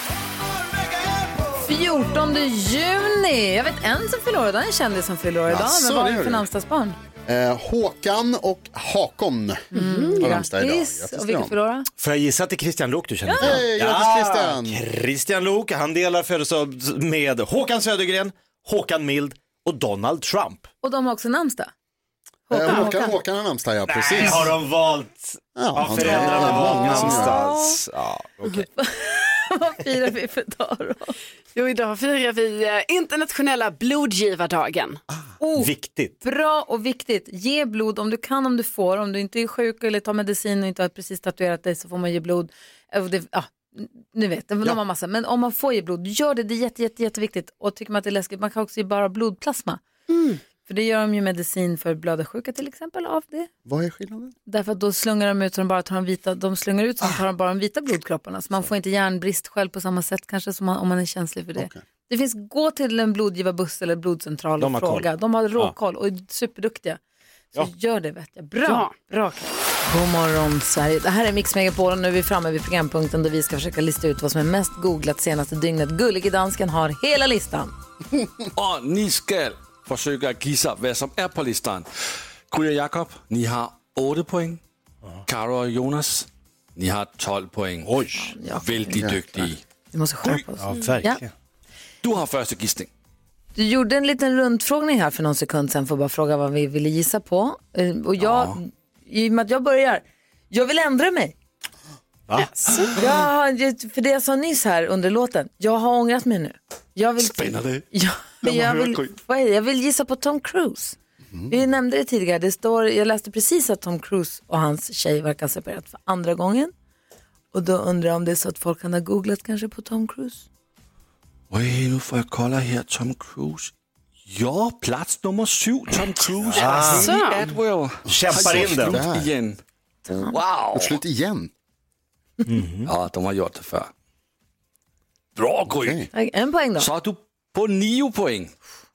14 juni! Jag vet en som fyller år idag, en kändis som fyller år idag. Jaså, Vem var det det gör för du. namnsdagsbarn? Eh, Håkan och Hakon har namnsdag idag. Grattis! Grattis Och till vilka dem. fyller år då? Får jag gissa att det är Christian Lok du känner till? Hej, grattis, Christian. Christian Lok, han delar födelsedag med Håkan Södergren, Håkan Mild och Donald Trump. Och de har också namnsdag? Eh, Håkan, Håkan har namnsdag, ja precis. Nej, har de valt Ja, av han tror föräldrarna att det är många som gör det. någonstans? Ja, okej. Vad firar vi för dag då? Jo, idag firar vi eh, internationella blodgivardagen. Oh, Viktigt. bra och viktigt. Ge blod om du kan, om du får. Om du inte är sjuk eller tar medicin och inte har precis tatuerat dig så får man ge blod. Eh, och Det, ja, nu vet, det, de har massa. Men om man får ge blod, gör det. Det är jätte, jätte, jätteviktigt. Och tycker man att det är läskigt, man kan också ge bara blodplasma. För det gör de ju medicin för blödarsjuka till exempel av det. Vad är skillnaden? Därför att då slungar de ut så de bara tar de vita, de slungar ut så de tar de bara de vita blodkropparna. Så man får inte järnbrist själv på samma sätt kanske som man, om man är känslig för det. Det finns, gå till en blodgivarbuss eller blodcentral De och har koll. fråga. De har råkoll och är superduktiga. Så gör det vet jag. Bra, Ja. bra Karin. God morgon Sverige. Det här är Mix Megapol och nu är vi framme vid programpunkten där vi ska försöka lista ut vad som är mest googlat senaste dygnet. Gullige dansken har hela listan. Och ni ska försöka gissa vad som är på listan. Gry och Jakob, ni har 8 poäng. Karo och Jonas, ni har 12 poäng. Oj. Väldigt duktiga. Vi måste skärpa oss. verkligen. Ja. Du har första gissning. Du gjorde en liten rundfrågning här för någon sekund sen för att bara fråga vad vi ville gissa på. Eh, Och jag, i och med att jag börjar, jag vill ändra mig. Va? Jag, har- för det jag sa nyss här under låten, jag har ångrat mig nu. Jag vill, Spännande. Jag, jag, vill, vad är det? jag vill gissa på Tom Cruise. Vi nämnde det tidigare, det står, jag läste precis att Tom Cruise och hans tjej verkar ha separerat för andra gången. Och då undrar jag om det är så att folk kan ha googlat kanske på Tom Cruise. Oj, nu får jag kolla här. Tom Cruise. Ja, plats nummer sju. Tom Cruise. Ah. Haley Atwell. Kämpar in den. Slut igen. Wow. Och slut igen. Ja, de har gjort det förr. Bra Gry. Okej. Tack, En poäng då. Så är du på nio poäng.